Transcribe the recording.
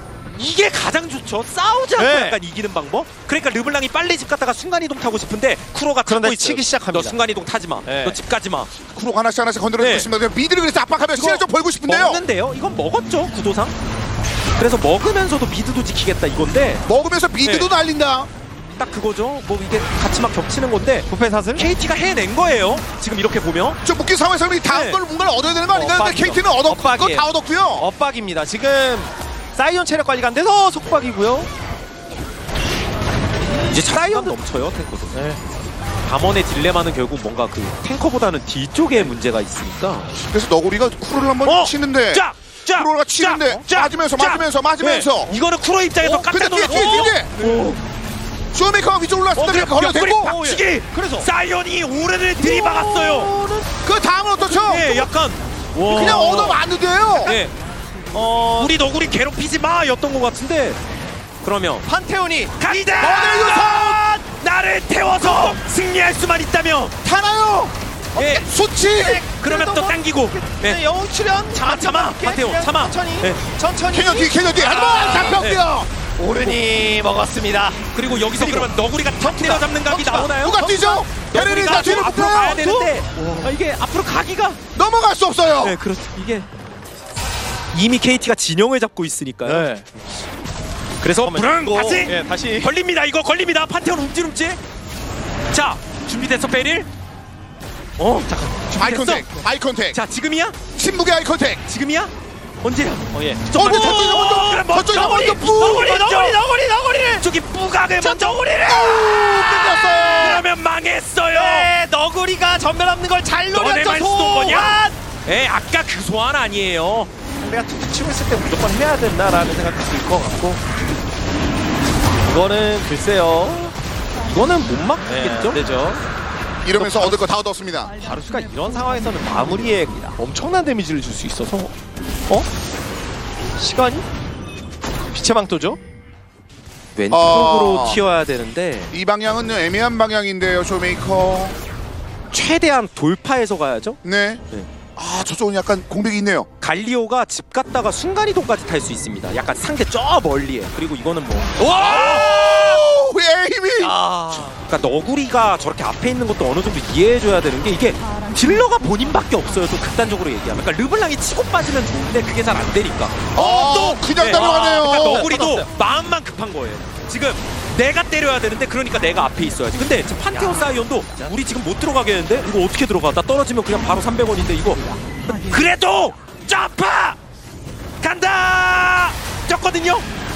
이게 가장 좋죠. 싸우지 않고 네. 약간 이기는 방법. 그러니까 르블랑이 빨리 집 갔다가 순간 이동 타고 싶은데 쿠로가 그런데 찾고 있어요. 치기 시작합니다. 너 순간 이동 타지 마. 네. 너 집 가지 마. 크로 하나씩 하나씩 건드려주고 네. 있습니다. 그냥 미드를 그래서 압박하면 시간을 좀 벌고 싶은데요. 먹는데요. 이건 먹었죠 구도상. 그래서 먹으면서도 미드도 지키겠다 이건데 먹으면서 미드도 네. 날린다. 딱 그거죠. 뭐 이게 같이 막 겹치는 건데 부패 사슬? KT가 해낸 거예요. 지금 이렇게 보면 저 묶인 상황에서 우리 다음 네. 어. 걸 뭔가를 얻어야 되는 거 아닌가요? 근데 엇박이죠. KT는 얻었고 엇박이에요. 다 얻었고요. 엇박입니다. 지금 사이언 체력 관리가 안 돼서 속박이고요. 이제 차이가 사이언도- 넘쳐요 탱커도. 네. 담원의 딜레마는 결국 뭔가 그 탱커보다는 뒤쪽에 문제가 있으니까. 그래서 너구리가 쿠로를 한번 어! 치는데 짝! 짝! 쿠로가 네. 치는데 짝! 짝! 맞으면서 짝! 맞으면서 맞으면서 어? 네. 이거는 쿠로 입장에서 어? 깜짝 근데 뒤에 놀랐고. 뒤에 뒤에 쇼메이커가 위쪽으로 올라왔습니다. 그냥 걸려 어, 옆구리 대고 박치기. 그래서. 사이언이 오래를 들이박았어요. 그 다음은 어떻죠? 예, 약간 와. 그냥 얻어 맞는데요. 예. 어, 우리 너구리 괴롭히지 마였던 것 같은데. 그러면 판테온이 너네 간다. 나를 태워서 승리할 수만 있다면. 타나요? 예. 수치 그러면 또 당기고. 네. 예. 영웅 출연 참아, 참아. 판테온, 참아. 천천히 네. 천천히 캐년 뒤 캐년 뒤 아, 한번 잡혔고요. 오르니 먹었습니다. 예, 그리고 여기서 그러면 너구리가 터트려 잡는 각이 덕후가 나오나요? 누가 뛰죠? 베레리 너구리가 다 뒤를 앞으로 가야 붙어요. 되는데 아, 이게 앞으로 가기가 넘어갈 수 없어요. 네 그렇죠 이게 이미 KT가 진영을 잡고 있으니까요 네. 그래서 불안 다시 예, 네, 다시 걸립니다 이거 걸립니다 판테온 움찔움찔 자 준비됐어 베릴 어 잠깐 아이 준비됐어? 컨택, 아이 컨택, 자 지금이야? 신무게 아이 컨택. 지금이야? 언제야? 어, 예. 좀 어, 빨리 저쪽이 쳐. 먼저, 그럼 뭐, 저쪽이 너구리, 먼저 뿌! 너구리 너구리 너구리 너구리 너구리 너구리를 저기 뿌각을 먼저 어! 우리를 끝났어요. 그러면 망했어요 네, 너구리가 전면 없는 걸 잘 노렸죠. 너네만 쓰던 소환. 거냐? 에 아까 그 소환 아니에요 내가 툭툭 치고 있을 때 무조건 해야 된다라는 생각도 들것 같고 이거는 글쎄요. 이거는 못 안 되죠. 이러면서 얻을 거 다 얻었습니다. 네. 바루스가 이런 상황에서는 마무리에 엄청난 데미지를 줄 수 있어서 어? 시간이? 빛의 망토죠? 왼쪽으로 어. 튀어야 되는데 이 방향은 애매한 방향인데요, 쇼메이커. 최대한 돌파해서 가야죠. 네. 네. 아 저쪽은 약간 공백이 있네요. 갈리오가 집 갔다가 순간 이동까지 탈 수 있습니다. 약간 상대 저 멀리에. 그리고 이거는 뭐 오, 예, 에이미. 아. 그러니까 너구리가 저렇게 앞에 있는 것도 어느 정도 이해해줘야 되는 게 이게 딜러가 본인밖에 없어요. 좀 극단적으로 얘기하면. 그러니까 르블랑이 치고 빠지면 좋은데 그게 잘 안 되니까. 어, 또 그냥 따라가네요. 아, 그러니까 너구리도 끝났어요. 마음만 급한 거예요. 지금 내가 때려야 되는데 그러니까 내가 앞에 있어야지. 근데 지금 판테온 사이언도 우리 지금 못 들어가겠는데 이거 어떻게 들어가? 나 떨어지면 그냥 바로 300원인데 이거. 그래도 점프 간다. 졌거든요.